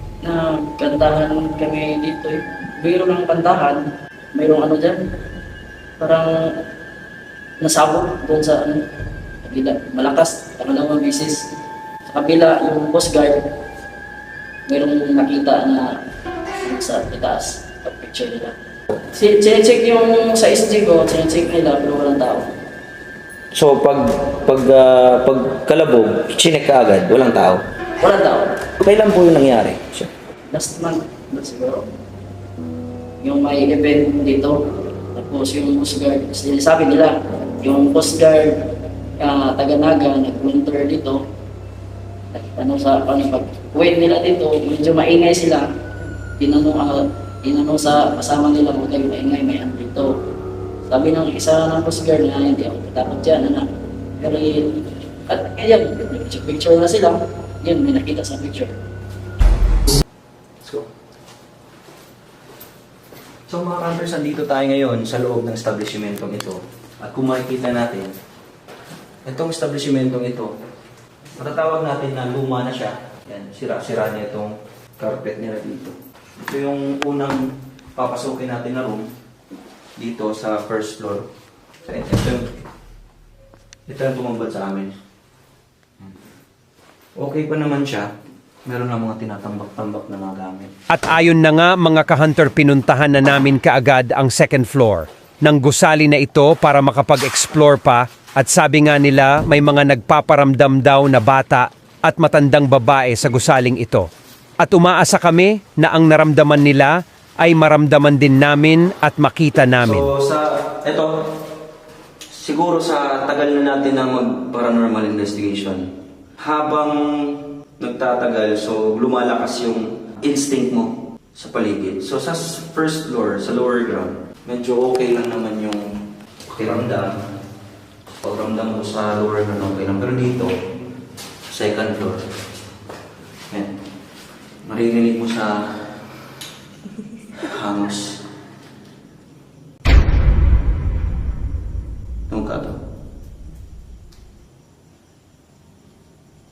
na kantahan kami dito eh. Mayroon ng kantahan, mayroong ano dyan, parang nasabog doon sa ano, kabila, malakas, pangalawang bisis. Sa kabila, yung Coast Guard, mayroong nakita na sa itaas, picture nila. Si, check yung sa SG ko, check nila, pero walang tao. So pag pag ah, pag kalabog, chinek ka agad, walang tao. Walang tao. Kailan po yung nangyari? Siya. last month na siguro. Yung may event dito, tapos yung Coast Guard, kasi sabi nila, yung Coast Guard, uh, taga-naga, nag-winter dito, ano sa, ano, pag uwi nila dito, medyo maingay sila, tinanong, uh, tinanong sa kasama nila, huwag kayo maingay, may ano dito. Sabi ng isa ng Coast Guard na, hindi ako takot dyan, anak. Pero yun, at ayan, picture na sila, yun, may nakita sa picture. So, so mga campers, andito tayo ngayon sa loob ng establishmentong ito. At kung makikita natin, itong establishmentong ito, matatawag natin na luma na siya. Yan, sira-sira niya itong carpet nila dito. Ito yung unang papasukin natin na room dito sa first floor. So, ito, ito yung tumambad sa amin. Okay pa naman siya. Meron na mga tinatambak-tambak na mga gamit. At ayon na nga mga ka-hunter pinuntahan na namin kaagad ang second floor ng gusali na ito para makapag-explore pa at sabi nga nila may mga nagpaparamdam daw na bata at matandang babae sa gusaling ito. At umaasa kami na ang naramdaman nila ay maramdaman din namin at makita namin. So sa ito siguro sa tagal na natin na mag paranormal investigation habang nagtatagal so lumalakas yung instinct mo sa paligid. So sa first floor, sa lower ground, medyo okay lang naman yung pakiramdam. Pagramdam mo sa lower ground, okay lang. Pero dito, second floor, yan. Maririnig mo sa hangos. Yung ka